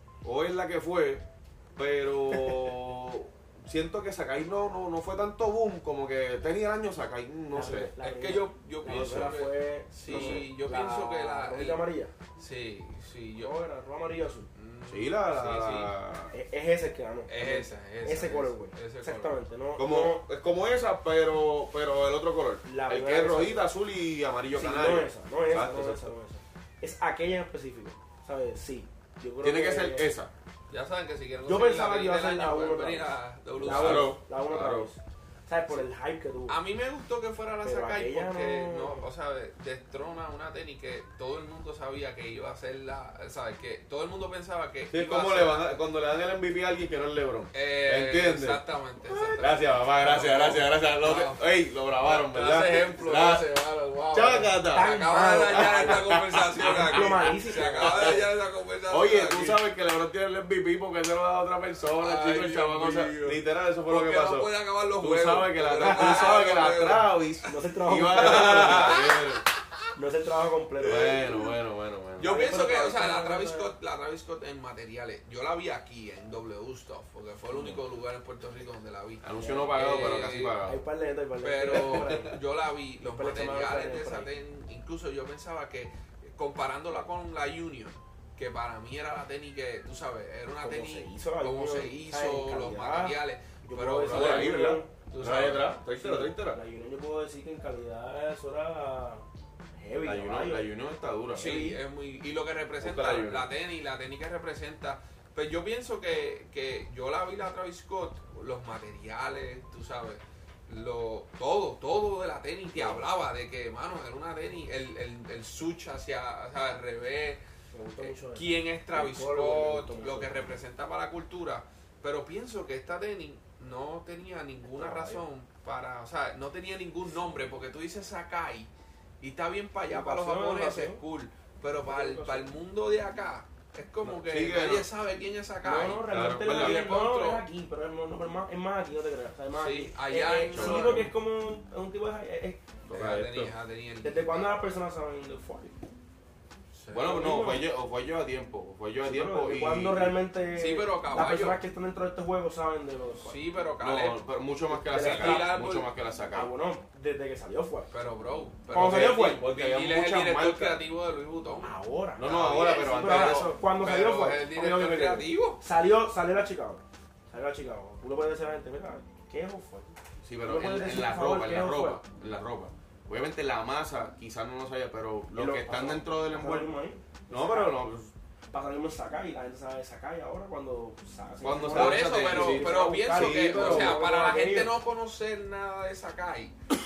o es la que fue, pero siento que Sakai no, no, no fue tanto boom, como que tenía años Sakai, no La- sé. la es primera- que yo, yo la pienso primera que. fue, sí, no sé, yo pienso que la- rojita el- amarilla. Sí, sí, Yo yo. era roja amarilla azul. mm, Sí, la, la- sí, sí. la- Es, es ese el que ganó. Es esa, es esa, Ese es- colorway. ese Exactamente. No, Como, es como esa, pero, pero el otro color. La el que primera es vez. rojita, azul y no, amarillo sí, canario. no es esa, no es esa, Exacto, no es esa, exacto. no es esa. Es aquella en específico. ¿Sabes? Sí. Yo creo Tiene que que ser esa. Ya saben que si quieren Yo conseguir pensaba la que iba a tenis del ser la año, uno pueden venir otra a La WC. Claro, uno, la uno otra claro. vez. ¿Sabes? Por el hype que tuvo. A mí me gustó que fuera la Pero Sakai aquella porque no. no- o sea, destrona una tenis que todo el mundo sabía que iba a ser la, sabes que todo el mundo pensaba que Sí, es iba como a le ser- van a- cuando le dan el MVP a alguien que no es LeBron. Eh, ¿Entiendes? Exactamente, exactamente. Gracias, mamá, gracias, gracias, gracias. Lo, Wow. ey, lo grabaron, ¿verdad? Gracias, ejemplo, Gra- gracias, hermano, wow. Chácata. Se acaba de dañar esta conversación Lo aquí. malísimo. Se acaba de dañar esta conversación. Oye, aquí. tú sabes que LeBron tiene el MVP porque él se lo da a otra persona, Ay, chico, el Dios chaval. o sea, mío. literal, eso fue lo porque que no puede pasó. acabar los Tú juegos. sabes que la, Porque no tú puede acabar sabes los que la juegos. Travis No es el trabajo iba completo. No es el trabajo completo. Bueno, bueno, bueno, bueno. Yo Ay, pienso pero que, o Travis sea, Scott la no Travis sabe. Scott, la Travis Scott en materiales, yo la vi aquí en W Stuff, porque fue el único lugar en Puerto Rico donde la vi. Anuncio no pagado, Eh, pero casi Hay pagado. par de gente, hay par de gente. Por ahí. Pero yo la vi, los Pero que me materiales de va a esa salir por ahí. tenis, incluso yo pensaba que, comparándola con la Union, que para mí era la tenis que, tú sabes, era una Como tenis, se hizo la cómo Union, se hizo, ¿sabes? En los calidad. materiales, Yo pero puedo decir brother, Ahora ahí, ¿verdad? tú Trae sabes. atrás, tráetela, La tráetela. Union yo puedo decir que en calidad eso era heavy. La ¿no? Unión, la Unión está dura. Sí, es muy. Y lo que representa Otra, yo- la tenis, la tenis que representa. Pues yo pienso que, que yo la vi la Travis Scott, los materiales, tú sabes, lo, todo, todo de la tenis te hablaba de que, mano, era una tenis, el, el, el switch hacia, hacia el revés, Me gusta eh, mucho eso. quién es Travis El polvo, me Scott, gustó mucho. lo que representa para la cultura. Pero pienso que esta tenis no tenía ninguna Este Caballo. razón para, o sea, no tenía ningún nombre, porque tú dices Sakai y está bien para allá, para los Invasión, japoneses, invasión. cool. Pero para el, para el mundo de acá, es como que Sí, que nadie no. sabe quién es acá. No, no, realmente Claro, no, ¿verdad? es- no, no, pues Control. es aquí, pero es, no, no, es más, es más aquí, no te creas. o sea, es más Sí, aquí. allá Eh, en eh, Cholo. Sí, porque es como un, es un tipo de... es- es- Ya tenía, ya tenía el- ¿Desde cuándo las personas saben de fuego? Sí. ¿eh? Bueno, no, fue yo, o fue yo a tiempo. Fue yo a Sí, pero tiempo. ¿desde y- cuándo realmente Sí, pero las caballo. personas que están dentro de estos juegos saben de los fuego? Sí, pero Caleb. No, pero mucho más que la Desde el saca. árbol. Mucho más que la Ah, saca. bueno, desde que salió fue. Pero, bro. Pero Cuando salió fue. Porque había Vigil es el muchas director marcas. creativo de Louis Vuitton. Ahora. No, no, ahora, Sí, pero pero antes de eso- eso. Cuando Pero salió es fue. el director obviamente. creativo. Salió, salió la Chicago. Salió la Chicago. Tú le puedes decir a la gente, mira, ¿qué es fue? Sí, ¿No pero en, puedes decir, en la por favor, ropa, en qué la no ropa, en la ropa. Obviamente la masa quizás no lo sabía, pero los que están dentro del envuelto. No, pero no. Pues, Pasa lo mismo en Sakai, la gente sabe de Sakai ahora cuando pues, sa- Cuando se- Por Ahora eso, te- pero, sí, pero pienso sí, que, pero- o sea, para la pero- gente no conocer nada de Sakai Y